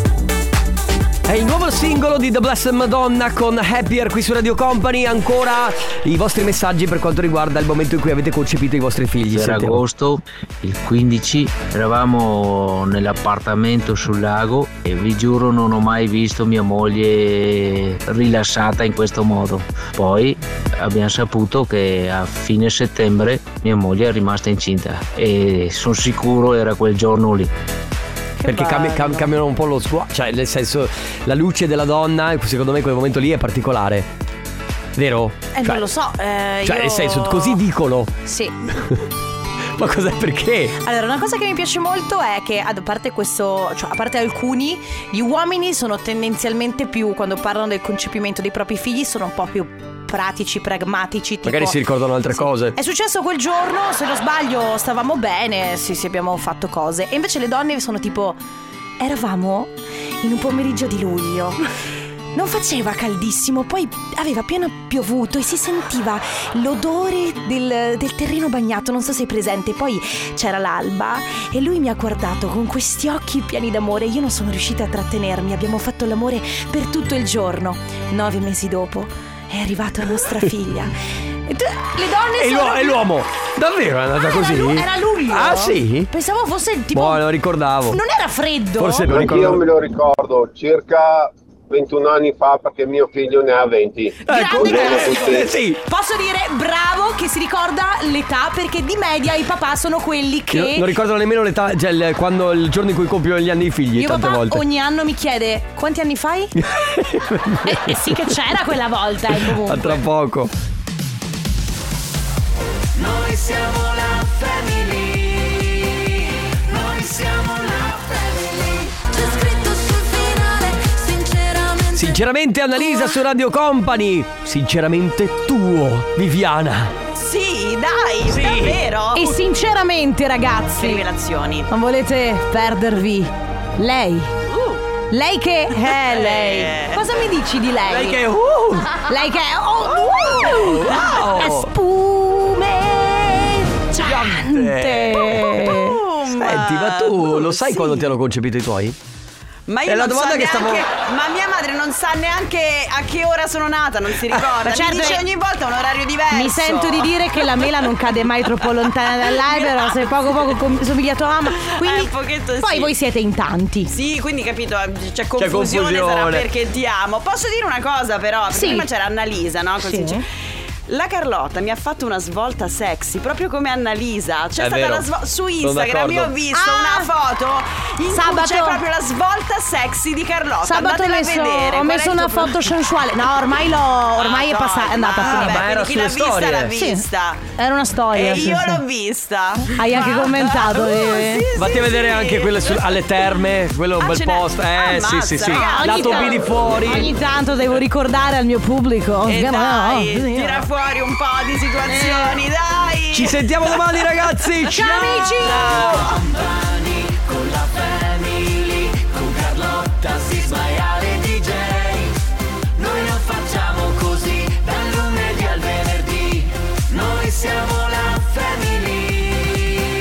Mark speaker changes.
Speaker 1: È il nuovo singolo di The Blessed Madonna con Happier qui su Radio Company. Ancora i vostri messaggi per quanto riguarda il momento in cui avete concepito i vostri figli.
Speaker 2: Era
Speaker 1: Sentiamo.
Speaker 2: agosto, il 15, eravamo nell'appartamento sul lago e vi giuro non ho mai visto mia moglie rilasciata in questo modo. Poi abbiamo saputo che a fine settembre mia moglie è rimasta incinta e sono sicuro era quel giorno lì.
Speaker 1: Perché cambi- cam- cambiano un po' lo sguardo, cioè nel senso la luce della donna, secondo me in quel momento lì è particolare. Vero?
Speaker 3: Eh, non lo so. eh,
Speaker 1: Cioè
Speaker 3: io-
Speaker 1: nel senso così dicolo.
Speaker 3: Sì.
Speaker 1: Ma cos'è perché?
Speaker 3: Allora, una cosa che mi piace molto è che, ad- a parte questo, cioè, a parte alcuni, gli uomini sono tendenzialmente più, quando parlano del concepimento dei propri figli, sono un po' più pratici, pragmatici. tipo-
Speaker 1: Magari si ricordano altre cose.
Speaker 3: È successo quel giorno, se non sbaglio, stavamo bene, sì, sì, abbiamo fatto cose. E invece le donne sono tipo, eravamo in un pomeriggio di luglio. Non faceva caldissimo, poi aveva pieno piovuto e si sentiva l'odore del, del terreno bagnato, non so se è presente. Poi c'era l'alba e lui mi ha guardato con questi occhi pieni d'amore. Io non sono riuscita a trattenermi, abbiamo fatto l'amore per tutto il giorno. Nove mesi dopo è arrivata nostra figlia. E tu- Le donne
Speaker 1: E,
Speaker 3: sono...
Speaker 1: l'uo- e l'uomo? Davvero è andata così?
Speaker 3: Ah, Era, lu- era luglio.
Speaker 1: Ah sì?
Speaker 3: Pensavo fosse tipo...
Speaker 1: Boh, lo ricordavo.
Speaker 3: Non era freddo?
Speaker 1: Forse me lo
Speaker 4: Anch'io
Speaker 1: ricordo.
Speaker 4: me lo ricordo circa 21 anni fa perché mio figlio ne ha 20. Ecco,
Speaker 1: sì.
Speaker 3: Posso dire bravo che si ricorda l'età perché di media i papà sono quelli che...
Speaker 1: Io non ricordano nemmeno l'età, cioè il, quando, il giorno in cui compiono gli anni i figli,
Speaker 3: Mio
Speaker 1: tante
Speaker 3: papà
Speaker 1: volte.
Speaker 3: ogni anno mi chiede quanti anni fai? eh, sì che c'era quella volta eh,
Speaker 1: A
Speaker 3: comunque.
Speaker 1: tra poco.
Speaker 5: Noi siamo la family. Noi siamo la family. C'è scritto sul finale, sinceramente.
Speaker 1: Sinceramente Annalisa su Radio Company, sinceramente tuo, Viviana.
Speaker 3: Sì, dai, davvero. E sinceramente, ragazzi, rivelazioni. Non volete perdervi lei. Lei che è lei. Cosa mi dici di Uh. Eh. lei? uh.
Speaker 5: Lei che è-
Speaker 3: Lei che è oh, uh,
Speaker 5: wow.
Speaker 3: È spumeggiante.
Speaker 1: Senti, ma tu lo sai quando ti hanno concepito i tuoi?
Speaker 6: Ma io
Speaker 1: È la
Speaker 6: non
Speaker 1: domanda
Speaker 6: so
Speaker 1: che stavo-
Speaker 6: neanche, Ma mia madre non sa neanche a che ora sono nata, non si ricorda.
Speaker 3: Ma
Speaker 5: Cioè,
Speaker 3: certo
Speaker 6: Mi dice
Speaker 3: è-
Speaker 6: ogni volta un orario diverso.
Speaker 3: Mi sento di dire che la mela non cade mai troppo lontana dall'albero, se poco poco com- somiglia a tua mamma. Quindi,
Speaker 6: Eh, un pochetto
Speaker 3: poi
Speaker 6: sì.
Speaker 3: voi siete in tanti.
Speaker 6: Sì, quindi capito, c'è confusione, sarà
Speaker 3: confusione.
Speaker 6: perché ti amo. Posso dire una cosa però? Perché
Speaker 3: Sì.
Speaker 6: Prima c'era Annalisa, no? Così
Speaker 3: Sì.
Speaker 6: dice, La Carlotta mi ha fatto una svolta sexy, proprio come Annalisa. C'è
Speaker 5: È
Speaker 6: stata
Speaker 5: vero.
Speaker 6: una svolta su
Speaker 5: Sono
Speaker 6: Instagram,
Speaker 5: d'accordo.
Speaker 6: io ho visto
Speaker 3: Ah!
Speaker 6: una foto in
Speaker 3: Sabato.
Speaker 6: cui c'è proprio la svolta sexy di Carlotta.
Speaker 3: Sabato ho
Speaker 6: Andatela
Speaker 3: messo,
Speaker 6: a vedere.
Speaker 3: ho
Speaker 6: Qual è Ah,
Speaker 3: messo
Speaker 6: il
Speaker 3: una
Speaker 6: tuo pro-
Speaker 3: foto sensuale. No, ormai l'ho. Ormai è passata. È andata a
Speaker 6: Vabbè,
Speaker 3: finire.
Speaker 6: Ah, quindi chi l'ha vista l'ha
Speaker 3: Sì,
Speaker 6: vista.
Speaker 3: Era una storia.
Speaker 6: E
Speaker 3: sì,
Speaker 6: io
Speaker 3: sì.
Speaker 6: l'ho vista.
Speaker 3: Hai anche commentato. eh.
Speaker 1: Vatti a vedere anche quelle su- alle terme, quello è un bel posto. Eh sì, sì, sì.
Speaker 3: Ogni
Speaker 1: Lato
Speaker 3: tanto-
Speaker 1: B di fuori.
Speaker 3: Ogni tanto devo ricordare al mio pubblico.
Speaker 6: E
Speaker 3: Sgama-
Speaker 6: Eh, dai,
Speaker 3: no, no, no.
Speaker 6: tira fuori un po' di situazioni, dai.
Speaker 1: Ci sentiamo domani, ragazzi. Ciao,
Speaker 6: Ciao, amici.